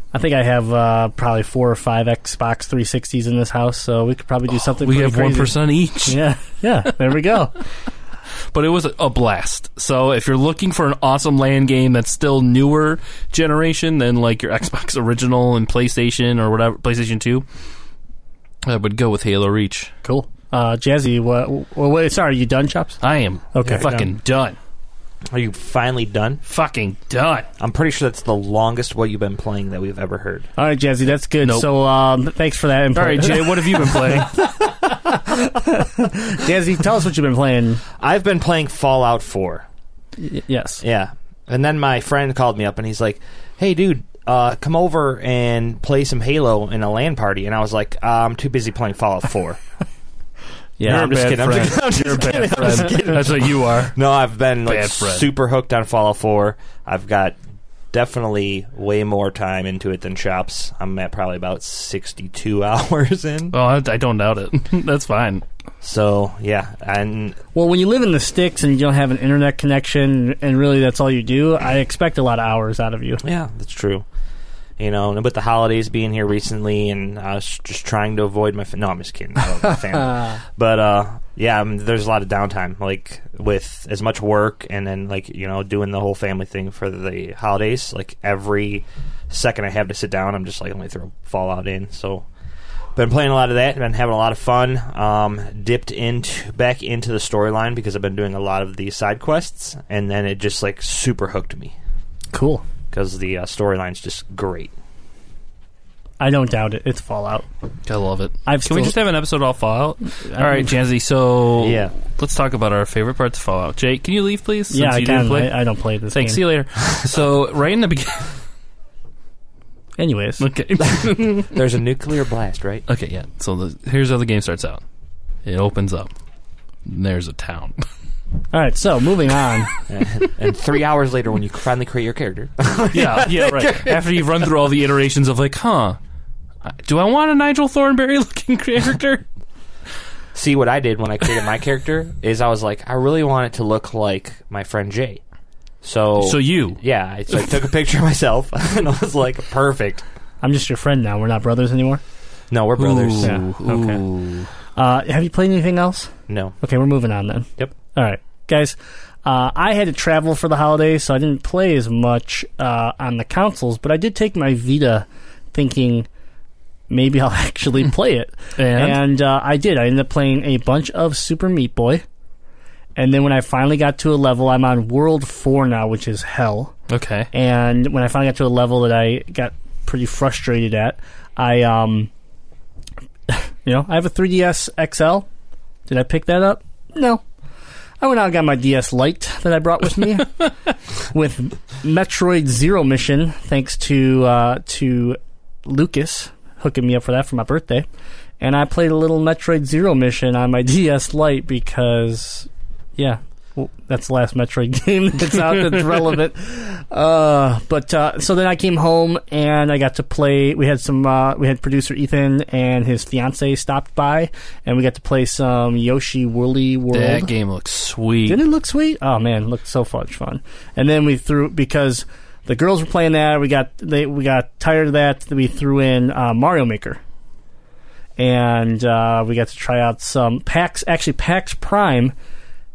I think I have uh, probably four or five Xbox 360s in this house, so we could probably do something. we pretty have one crazy. percent each, Yeah, yeah. There we go. but it was a blast. So if you're looking for an awesome land game that's still newer generation than like your Xbox original and PlayStation or whatever PlayStation Two, I would go with Halo Reach. cool. Uh, Jazzy, what, what, what? Sorry, you done, chops? I am Okay, fucking done, Are you finally done? fucking done. I'm pretty sure that's the longest what you've been playing that we've ever heard. All right, Jazzy, that's good. Nope. So, um, thanks for that input. All right, Jay, what have you been playing? Jazzy, tell us what you've been playing. I've been playing Fallout 4. Y- yes. Yeah. And then my friend called me up and he's like, "Hey, dude, uh, come over and play some Halo in a LAN party." And I was like, uh, "I'm too busy playing Fallout 4." Yeah. No, I'm just bad kidding. I'm friend. just, I'm just You're a bad kidding. I'm friend. just kidding. That's what you are. No, I've been like Bad friend. super hooked on Fallout 4. I've got definitely way more time into it than Chops. I'm at probably about 62 hours in. Well, I, I don't doubt it. That's fine. So, yeah, and Well, when you live in the sticks and you don't have an internet connection, and really that's all you do, I expect a lot of hours out of you. yeah, that's true. You know, and with the holidays being here recently, and I was just trying to avoid my. Fa- no, I'm just kidding. I love my family, but uh, yeah, um there's a lot of downtime, like with as much work, and then like you know doing the whole family thing for the holidays. Like every second I have to sit down, I'm just like I'm gonna throw Fallout in. So, been playing a lot of that. Been having a lot of fun. Um, dipped into back into the storyline because I've been doing a lot of these side quests, and then it just like super hooked me Cool. because the uh, storyline's just great. I don't doubt it. It's Fallout. I love it. I've Can we still- just have an episode all Fallout? All right, Janzi. So Yeah. let's talk about our favorite parts of Fallout. Jake, can you leave, please? yeah, Since I you didn't can. play- I, I don't play this Thanks. See game. you later. so right in the beginning. Anyways, Okay. There's a nuclear blast, right? okay. Yeah. So the, here's how the game starts out. It opens up. And there's a town. all right. So moving on. and three hours later, when you finally create your character, yeah. Yeah. Right. After you've run through all the iterations of like, huh. I- Do I want a Nigel Thornberry looking character? see what I did when I created my character is I was like, I really want it to look like my friend Jay. So, So you, yeah, I, so I took a picture of myself and I was like, perfect. I'm just your friend now. We're not brothers anymore. No, we're brothers. Ooh, Yeah, okay. ooh. Uh, have you played anything else? No, Okay, we're moving on then. Yep. All right, guys. Uh, I had to travel for the holidays, so I didn't play as much uh, on the consoles, but I did take my Vita, thinking maybe I'll actually play it. And? uh, I did. I ended up playing a bunch of Super Meat Boy, and then when I finally got to a level, I'm on World Four now, which is hell. Okay. And when I finally got to a level that I got pretty frustrated at, I um, you know, I have a 3DS XL. Did I pick that up? No. I went out Oh, and got my DS Lite that I brought with me, with Metroid Zero Mission. Thanks to uh, to Lucas hooking me up for that for my birthday, and I played a little Metroid Zero Mission on my DS Lite because, yeah, well, that's the last Metroid game that's out that's relevant. Uh, but uh, so then I came home and I got to play. We had some. Uh, we had producer Ethan and his fiance stopped by, and we got to play some Yoshi Woolly World. That game looks sweet. Didn't it look sweet? Oh man, it looked so much fun. And then we threw because the girls were playing that. We got they we got tired of that. We threw in uh, Mario Maker, and uh, we got to try out some PAX. Actually, PAX Prime.